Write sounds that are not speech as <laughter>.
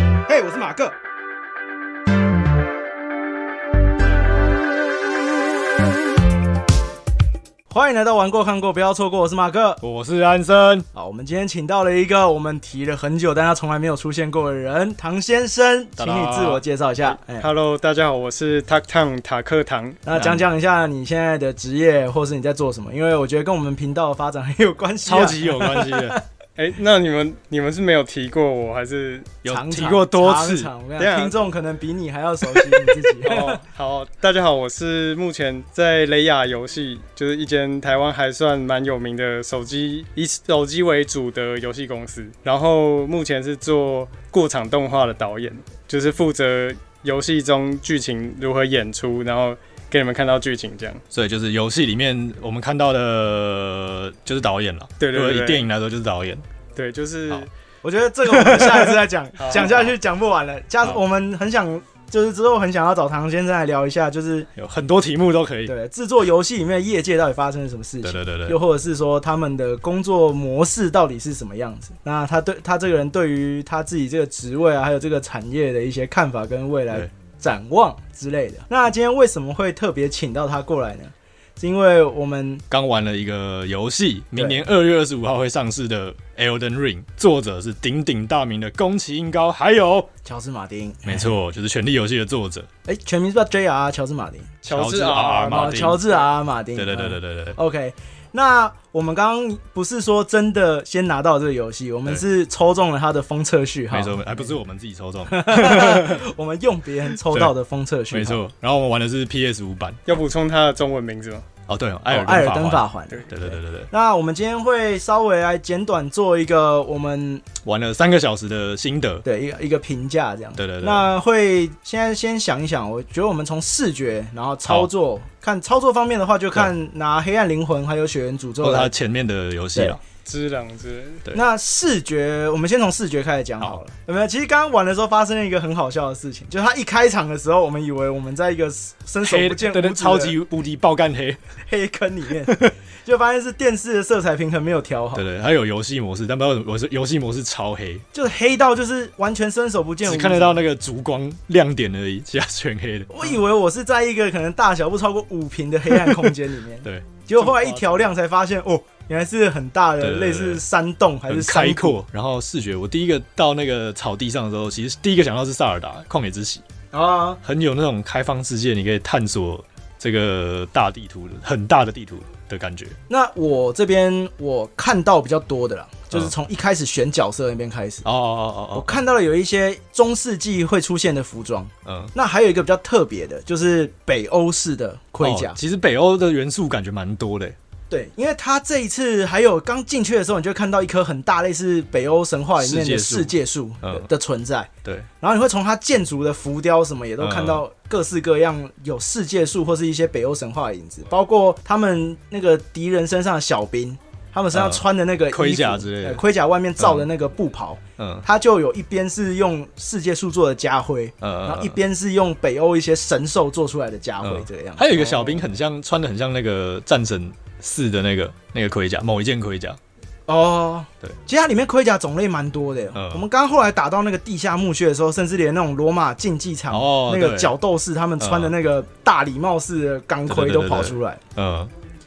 嘿我是马克。欢迎来到玩过看过，不要错过，我是马克。我是安生，好，我们今天请到了一个我们提了很久但他从来没有出现过的人，唐先生，哒请哒你自我介绍一下。哎， Hello，大家好，我是 t a k t o n 塔克堂。那讲讲一下你现在的职业，或是你在做什么？因为我觉得跟我们频道的发展很有关系啊、超级有关系 <laughs> 的，哎、那你们你们是没有提过我，还是？有常提常过多次常常我跟你对讲，啊听众可能比你还要熟悉你自己。 <laughs> 哦，好，大家好，我是目前在雷亚游戏，就是一间台湾还算蛮有名的手机以手机为主的游戏公司，然后目前是做过场动画的导演，就是负责游戏中剧情如何演出，然后给你们看到剧情这样。所以就是游戏里面我们看到的，就是导演了。对对对如果以对电影来说，就是导演。对，就是好我觉得这个我们下一次再 <laughs> 讲好，讲下去讲不完了。下次好我们很想，就是之后很想要找唐先生来聊一下，就是有很多题目都可以。对制作游戏里面的业界到底发生了什么事对情，对对对又，或者是说他们的工作模式到底是什么样子。那他对他这个人对于他自己这个职位啊，还有这个产业的一些看法跟未来对展望之类的。那今天为什么会特别请到他过来呢？是因为我们刚玩了一个游戏，明年二月二十五号会上市的《Elden Ring》，作者是鼎鼎大名的宫崎英高，还有乔治马丁，没错，就是《权力游戏》的作者哎，全名是叫 J.R. 乔治马丁，乔治 R 马 R 嘛，哦丁乔治 R. 马丁，对对对嗯对对对， OK，那我们刚刚不是说真的先拿到这个游戏，我们对是抽中了它的封测序号，没错，，哎，不是我们自己抽中，我们用别人抽到的封测序号，没错。然后我们玩的是 PS 五版，要补充他的中文名字吗？哦对，哦，艾哦，尔艾尔登登法法环。对环，对对对对对，那我们今天会稍微来简短做一个我们玩了三个小时的心得，对一个一个评价这样。对对对，那会现在先想一想，我觉得我们从视觉，然后操作，看操作方面的话，就看拿《黑暗灵魂》还有《血源诅咒或》者它来。前面的游戏了，啊知朗之类的。对那视觉，我们先从视觉开始讲好了。有没有？其实刚刚玩的时候发生了一个很好笑的事情，就是他一开场的时候，我们以为我们在一个伸手黑不见对五指对，的超级无敌爆干黑， <laughs> 黑坑里面，就发现是电视的色彩平衡没有调好对，对，它有游戏模式，但不知道为什么我是游戏模式超黑，就是黑到就是完全伸手不见五只指，看得到。那个烛光亮点而已，其他全黑的。我以为我是在一个可能大小不超过五平的黑暗空间里面， <laughs> 对，结果后来一调亮才发现，哦，原来是很大对的对对类似山洞还很是开山谷阔，然后视觉，我第一个到那个草地上的时候，其实第一个想到是萨尔达旷野之息，啊。很有那种开放世界，你可以探索这个大地图的很大的地图的感觉。那我这边我看到比较多的啦，就是从一开始选角色那边开始。哦我哦哦看到了有一些中世纪会出现的服装，哦，嗯，那还有一个比较特别的，就是北欧式的盔甲。哦其实北欧的元素感觉蛮多的，对，因为它这一次还有刚进去的时候，你就会看到一棵很大类似北欧神话里面的世世界树的嗯的存在，对，然后你会从它建筑的浮雕什么也都看到嗯各式各样有世界树或是一些北欧神话的影子，包括他们那个敌人身上的小兵。他们身上嗯穿的那个衣服盔甲之类的呃盔甲外面罩的那个布袍，嗯它就有一边是用世界树做的家徽，嗯，然后一嗯边是用北欧一些神兽做出来的家徽，这个样子。还有一个小兵很像穿的很像那个战神四的那个那个盔甲，某一件盔甲，哦，对，其实它里面盔甲种类蛮多的。嗯我们刚刚后来打到那个地下墓穴的时候，甚至连那种罗马竞技场、哦那个对角斗士他们穿的那个大礼帽式的钢对盔对都对对跑出来。嗯，